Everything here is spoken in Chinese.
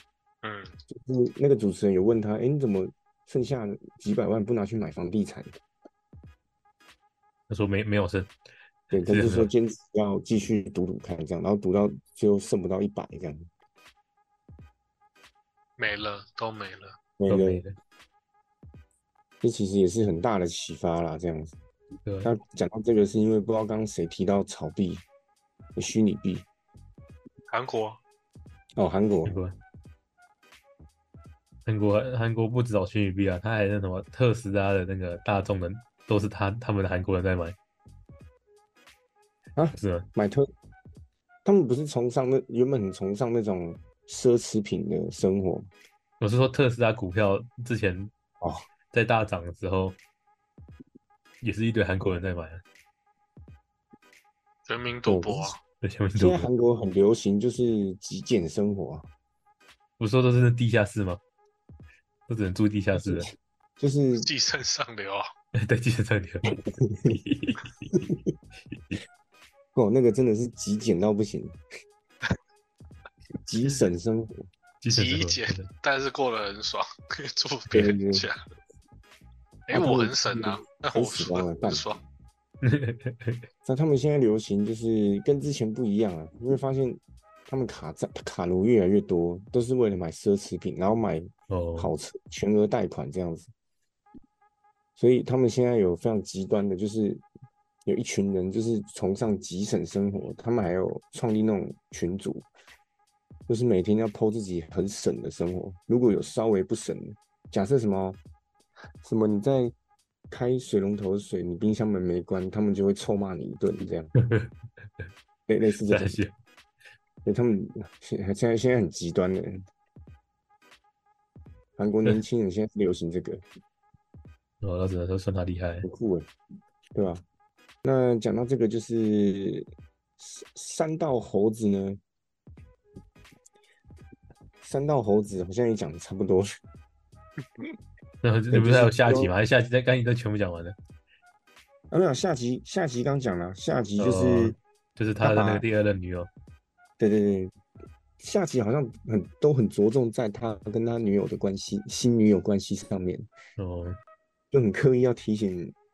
嗯，就是那个主持人有问他，哎、你怎么剩下几百万不拿去买房地产？他说没没有剩，对，他就是说坚持要继续赌赌看这样，然后赌到最后剩不到一百这样，没了，都没了。那都没个了，这其实也是很大的启发啦。这样子，对啊那讲到这个是因为不知道刚刚谁提到炒币、虚拟币韩国哦，韩国韩国，韩国韩国不止找虚拟币啊，他还那什么特斯拉的那个大众的都是他他们的韩国人在买啊是吗？买特，他们不是崇尚那原本很崇尚那种奢侈品的生活吗，我是说特斯拉股票之前哦在大涨的时候，也是一堆韩国人在买啊，全民赌博、啊，在前面现走在韩国很流行就是极简生活、啊，不是说都是地下室吗？都只能住地下室了，就是 寄生上流啊，对，地下室里面 哦，那个真的是极简到不行，极省生活。地下室极里面简真的， 但是过得很爽， 可以住别人家。哎、啊我他们很省啊，但很我死爽亡了很但爽。那他们现在流行就是跟之前不一样啊，你会发现他们卡债卡奴越来越多，都是为了买奢侈品，然后买哦，好车，全额贷款这样子。所以他们现在有非常极端的，就是有一群人就是崇尚极省生活，他们还有创立那种群组，就是每天要剖自己很省的生活。如果有稍微不省的，假设什么什么你在开水龙头的水，你冰箱门没关，他们就会臭骂你一顿，这样类类似这在种。线，对，他们现现在现在很极端的，韩国年轻人现在流行这个，哦，那只能说算他厉害。很酷诶，对吧？那讲到这个，就是三三道猴子呢，三道猴子好像也讲的差不多了，那这对不就是还有是下集说吗？还是下集再刚你都全部讲完了，啊，没有下集下集刚讲了，下集就是、哦就是他他的那个把第二任女友，对对对，下集好像很都很着重在他跟他女友的关系，新女友关系上面。哦，就很刻意要提醒